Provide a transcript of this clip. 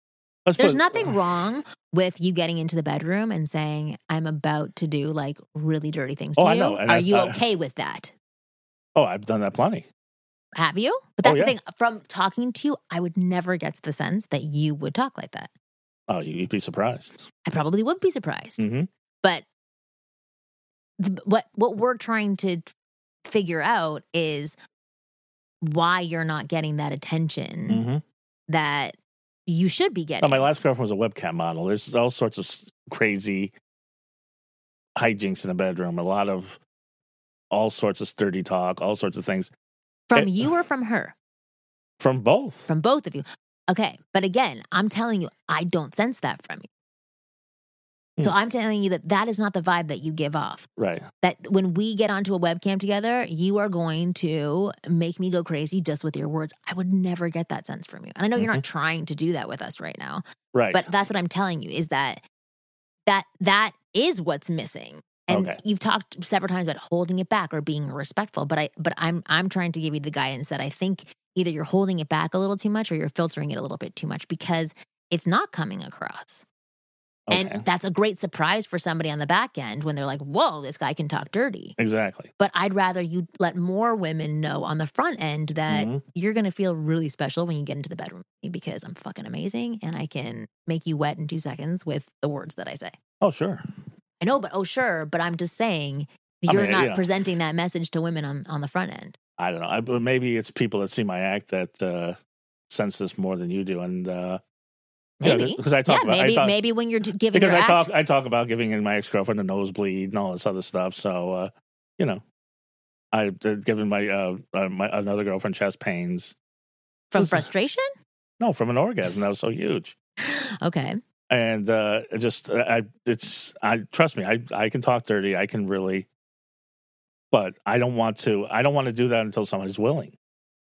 let's There's put- nothing wrong with you getting into the bedroom and saying, "I'm about to do like really dirty things to Oh, you." I know, and Are I- you I- okay with that? Oh, I've done that plenty. Have you? But Oh, that's yeah. the thing. From talking to you, I would never get the sense that you would talk like that. Oh, you- you'd be surprised. I probably would be surprised. Mhm. But th- what what we're trying to figure out is why you're not getting that attention Mm-hmm. that you should be Oh, getting. my last girlfriend was a webcam model. There's all sorts of s- crazy hijinks in the bedroom. A lot of all sorts of sturdy talk, all sorts of things from it- you or from her? from both. From both of you. Okay. But again, I'm telling you, I don't sense that from you. So I'm telling you that that is not the vibe that you give off. right. That when we get onto a webcam together, you are going to make me go crazy just with your words. I would never get that sense from you. And I know you're not trying to do that with us right now, Right. but that's what I'm telling you is that that that is what's missing. And Okay. you've talked several times about holding it back or being respectful, but I but I'm I'm trying to give you the guidance that I think either you're holding it back a little too much or you're filtering it a little bit too much because it's not coming across. okay. And that's a great surprise for somebody on the back end when they're like, "Whoa, this guy can talk dirty." exactly. But I'd rather you let more women know on the front end that Mhm. you're going to feel really special when you get into the bedroom with me because I'm fucking amazing and I can make you wet in two seconds with the words that I say. Oh, sure. I know, but oh, sure. But I'm just saying I you're mean, not yeah. presenting that message to women on, on the front end. I don't know. I, but maybe it's people that see my act that uh, sense this more than you do, and uh, Maybe. because I talk yeah, about I maybe, talk- maybe when you're d- giving because your I act. talk I talk about giving my ex girlfriend a nosebleed and all this other stuff. So uh, you know, I've uh, given my uh, uh, my another girlfriend chest pains. from Listen. frustration? No, from an orgasm that was so huge, Okay. and uh, it just uh, I it's I trust me I I can talk dirty I can really, but I don't want to I don't want to do that until somebody's willing.